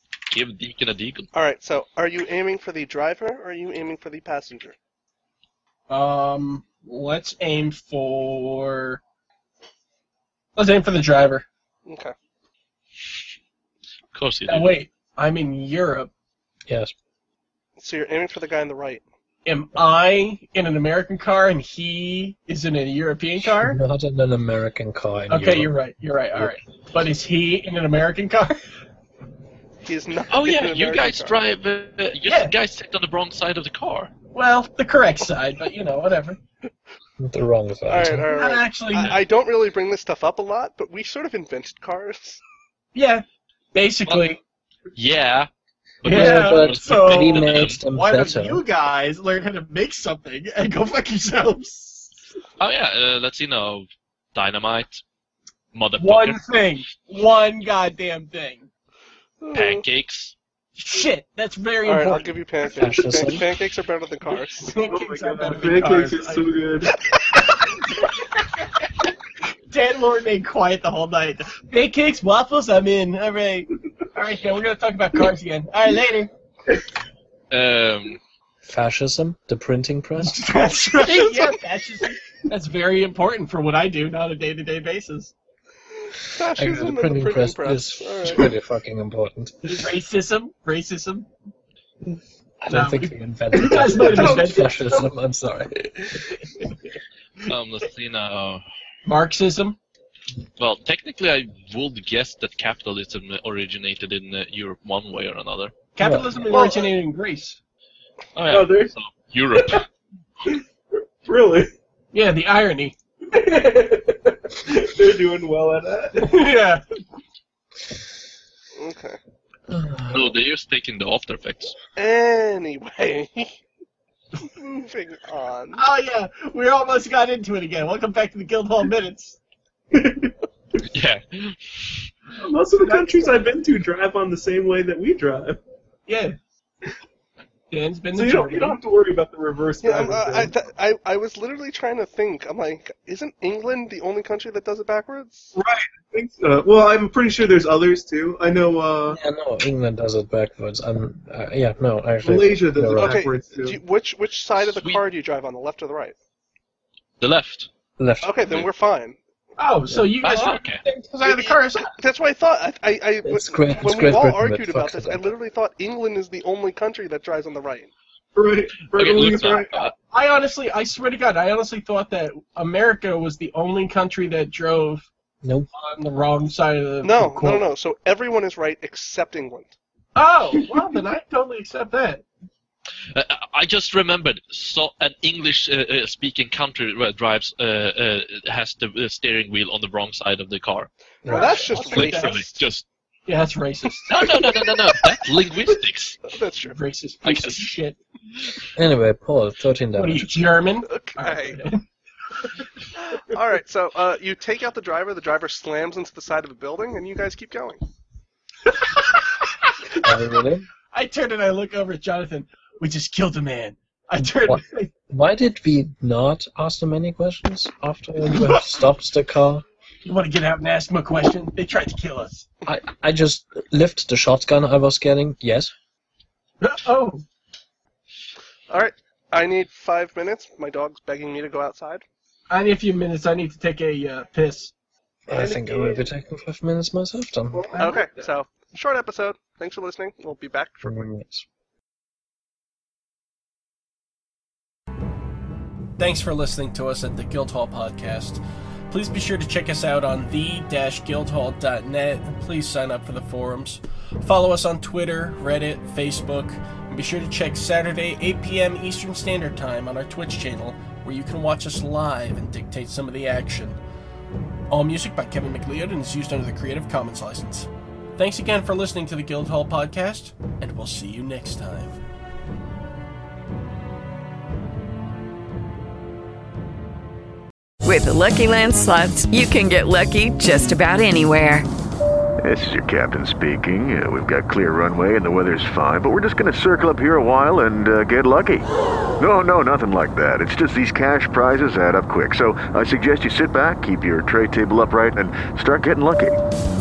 give Deacon a Deacon. All right, so are you aiming for the driver or are you aiming for the passenger? Um, let's aim for. Let's aim for the driver. Okay. Of course he Oh, did. wait, I'm in Europe. Yes. So you're aiming for the guy on the right. Am I in an American car and he is in a European car? Not in an American car. In Okay, Europe. you're right. You're right. All right. But is he in an American car? He is not. Oh in yeah, an you American guys car. drive. Uh, you Yeah. guys sit on the wrong side of the car. Well, the correct side, but you know, whatever. The wrong All side. right, all right. Not all right. actually. I, I don't really bring this stuff up a lot, but we sort of invented cars. yeah. Basically, Yeah. Yeah, but so- we made them why better. don't you guys learn how to make something and go fuck yourselves? Oh yeah. Uh, let's see now. Dynamite. Motherfucker. One thing. One goddamn thing. Pancakes. Shit, that's very All right, I'll important. give you pancakes. Fascism. Pan- pancakes are better than cars. Pancakes are better than Oh Pancakes cars. is so good. Dan Lord made quiet the whole night. Pancakes, waffles, I'm in. All right. All right, then we're going to talk about cars again. All right, later. Um. Fascism? The printing press? That's right. Yeah, that's, just, that's very important for what I do, not a day to day basis. Actually, Fascism the and printing press, All is right. pretty fucking important. Racism, racism. No, I don't think we invented You guys might have invented it. fascism. I'm sorry. Um. Let's see now. Marxism. Well, technically, I would guess that capitalism originated in uh, Europe one way or another. Capitalism Well- originated in Greece. Oh yeah. Oh, there- so, Europe. Really? Yeah, the irony. They're doing well at that. yeah. Okay. no, they're just taking the after effects. Anyway, moving on. Oh, yeah. We almost got into it again. Welcome back to the Guildhall Minutes. Yeah. Most of the countries I've been to drive on the same way that we drive. Yeah. Dan's been So the you don't, you don't have to worry about the reverse Yeah, I'm, driving uh, I, thing. th- I I was literally trying to think. I'm like, isn't England the only country that does it backwards? Right. I think so. Well, I'm pretty sure there's others too. I know uh, Yeah, no, England does it backwards. I'm, uh, yeah, no, actually. Malaysia does you're it right. Okay. backwards Do you- too. which which side of the Sweet. car do you drive on, the left or the right? The left. Left. Okay, then we're fine. Oh, so you guys Oh, are okay. side of the car. so- That's what I thought. I, I, I It's great- it's when we Great all Britain that argued about fucks this, it I up. literally thought England is the only country that drives on the right. Right. Okay, Burglaries, look, right. uh, I honestly, I swear to God, I honestly thought that America was the only country that drove Nope. on the wrong side of the No, quote. no, no. So everyone is right except England. Oh, well then I totally accept that. Uh, I just remembered. So an English-speaking country where drives uh, uh, has the uh, steering wheel on the wrong side of the car. Well, that's just That's like Literally, racist. just Yeah, that's racist. no, no, no, no, no, no. That's linguistics. That's true. racist I piece of guess. shit. Anyway, Paul, 13 What are you damage. German? Okay. Alright. All right, so uh, you take out the driver. The driver slams into the side of a building, and you guys keep going. I turn and I look over at Jonathan. We just killed a man. I turn. What? Why did we not ask them any questions after we have stopped the car? You want to get out and ask him a question? They tried to kill us. I, I just lift the shotgun I was getting. Yes. oh, All right, I need five minutes. My dog's begging me to go outside. I need a few minutes. I need to take a uh, piss. I think I will be taking five minutes myself then. Okay, so short episode. Thanks for listening. We'll be back Right. Thanks for listening to us at the Guildhall Podcast. Please be sure to check us out on the-guildhall.net and please sign up for the forums. Follow us on Twitter, Reddit, Facebook, and be sure to check Saturday, 8 p.m. Eastern Standard Time on our Twitch channel where you can watch us live and dictate some of the action. All music by Kevin McLeod and is used under the Creative Commons license. Thanks again for listening to the Guildhall Podcast, and we'll see you next time. With the Lucky Land slots, you can get lucky just about anywhere. This is your captain speaking. Uh, we've got clear runway and the weather's fine, but we're just going to circle up here a while and uh, get lucky. No, no, nothing like that. It's just these cash prizes add up quick. So I suggest you sit back, keep your tray table upright, and start getting lucky.